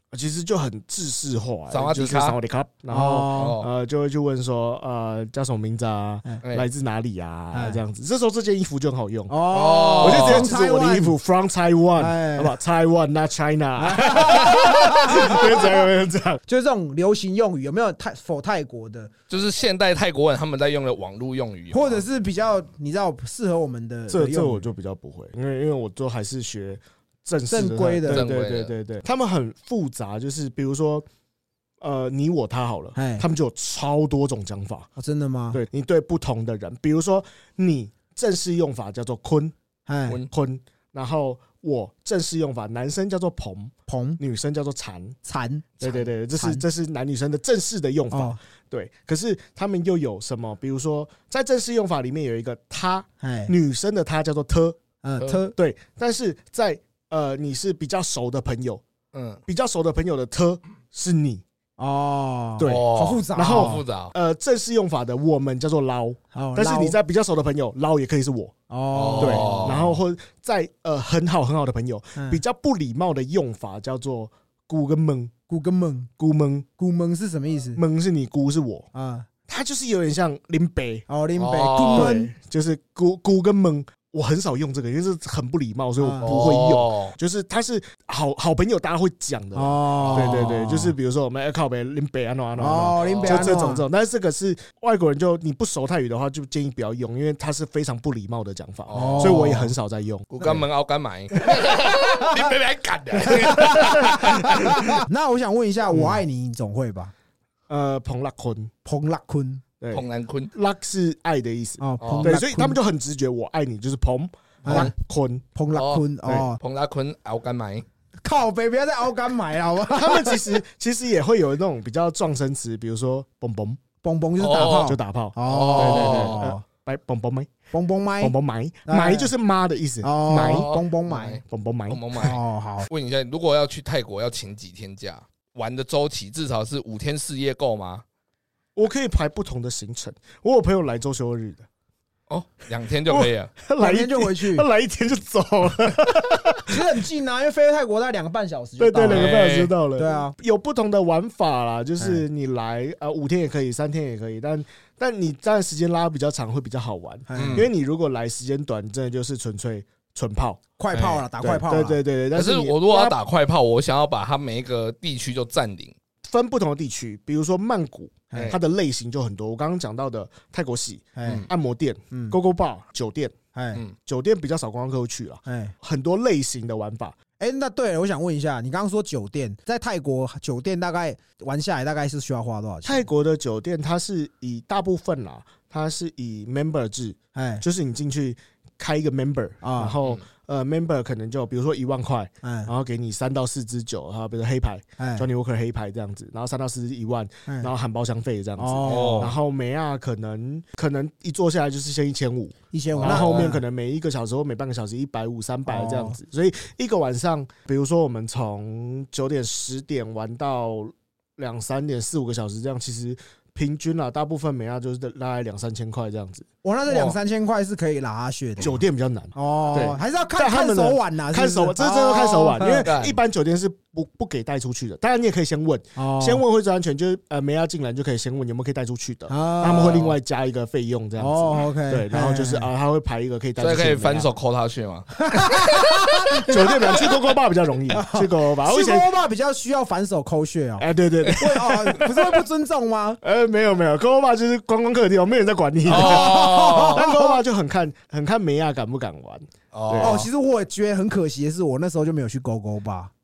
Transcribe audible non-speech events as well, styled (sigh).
其实就很制式化，萨瓦迪就是卡萨瓦迪卡， (laughs) 然后哦，哦，呃，就会去问说，呃，叫什么名字啊，哎来自哪里啊哎，这样子。这时候这件衣服就很好用，哦，我就直接哦指着我的衣服，from Taiwan，哎好不好？Taiwan not China，别 (laughs) 这样，别这样。就是这种流行用语，有没有泰否泰国的，就是现代泰国人他们在用的网络用语，啊或者是比较你知道适合我们的啊这的这用我语就比较不会，因为因为我都还是学正式正规的对正对规对的对对。他们很复杂，就是比如说，呃，你我他好了哎，他们就有超多种讲法。哦真的吗？对你对不同的人，比如说你正式用法叫做坤，哎，温坤，然后我正式用法，男生叫做鹏，蓬女生叫做蝉。蚕，对对对，这是蝉这是男女生的正式的用法。哦，对，可是他们又有什么？比如说，在正式用法里面有一个他，哎，女生的她叫做特，嗯，特对，但是在呃你是比较熟的朋友，嗯，比较熟的朋友的特是你。哦，对好复杂哦，然后好复杂，呃，正式用法的我们叫做捞，哦，但是你捞在比较熟的朋友捞也可以是我，哦，对哦，然后或者在呃很好很好的朋友，嗯比较不礼貌的用法叫做姑跟蒙，古根蒙，姑蒙，古蒙是什么意思？蒙是你姑是我，啊，它就是有点像林北，哦，林北哦古对蒙，，就是姑姑跟蒙，我很少用这个，因为是很不礼貌，所以我啊不会用。哦就是它是好好朋友，大家会讲的。哦，对对对，就是比如说我们哎靠北林北安诺安诺，安哦，林北诺就安这种诺这种，但是这个是外国人就你不熟泰语的话，就建议不要用，因为它是非常不礼貌的讲法，哦所以我也很少在用。骨干门熬干买， (laughs) 你别别干的，那我想问一嗯下，我爱你，你总会吧？呃，彭拉坤，彭拉坤对，彭南坤拉是爱的意思，哦，哦彭对，拉所以坤他们就很直觉，我爱你就是彭哎拉坤。彭拉坤哦，彭南坤熬干买，靠北，不要再熬干买了，好吧？他们其实其实也会有那种比较撞声词，比如说嘣嘣蹦蹦就是打炮，哦就打炮，哦，对对对呃白嘣嘣埋，蹦蹦麦嘣，嘣埋，哎埋就是妈的意思，埋哦，蹦蹦麦，嘣嘣埋彭。彭买。哦，好，问一下，如果要去泰国，要请几天假？玩的周期至少是五天四夜够吗？我可以排不同的行程，我有朋友来周休日的， (laughs) 哦，两天就可以了。他 (laughs) 来两一天就回去他，来一 (laughs) 天就走 (laughs) 了，其实很近啊，因为飞到泰国大概两个半小时就对到了。对，两个半小时就到了。对啊，哎有不同的玩法啦，就是你来呃五天也可以，三天也可以，但但你当然时间拉比较长会比较好玩，哎因为你如果来时间短，真的就是纯粹纯炮，快炮了，打对啊快炮对了。对对对。(laughs) 可但是你我如果要打快炮，我想要把它每一个地区就占领。分不同的地区，比如说曼谷，哎它的类型就很多。我刚刚讲到的泰国洗、哎按摩店、嗯 GoGo Bar、酒店，哎酒店比较少观光客会去了，哎很多类型的玩法。哎，那对了，我想问一下，你刚刚说酒店在泰国酒店大概玩下来大概是需要花多少钱？泰国的酒店它是以大部分啦，它是以 member 制，哎就是你进去开一个 member，啊然后呃 member 可能就比如说一万块，哎然后给你三到四支酒，啊，比如说黑牌哎 Johnny Walker 黑牌这样子，然后三到四支一万，哎然后含包厢费这样子。哦，然后梅亚可能可能一坐下来就是先一千五，一千五，然那后哦后面可能每一个小时或每半个小时一百五、三百这样子，所以一个晚上，比如说我们从九点、十点玩到两三点、四五个小时这样，其实平均啊，大部分每样就是大概两三千块这样子。我那这两三千块是可以拿血的酒店比较难，哦对，还是要看但他看们的手腕呐，看手，这这都看手腕，因哦为一般酒店是不不给带出去的。当然你也可以先问，为先问会最安全，就是呃梅亚进来你就可以先问有没有可以带出去的，啊他们会另外加一个费用这样子。哦，OK，对，然后就是哎，啊，他会排一个可以带出所以去的梅可以亚，反手扣他去吗？ (laughs) 酒店表去 GoGo 吧比较容易，去 GoGo 吧。啊我以去前欧巴比较需要反手抠血哦，哎，对 (laughs) 对对，会哦，不是会不尊重吗？呃，没有没有，GoGo 吧就是观光客的地方，没有人在管你。哦 (laughs) (laughs) 但 GoGo 吧就很看很看梅亚敢不敢玩。哦，哦其实我也觉得很可惜的是，我那时候就没有去勾勾吧。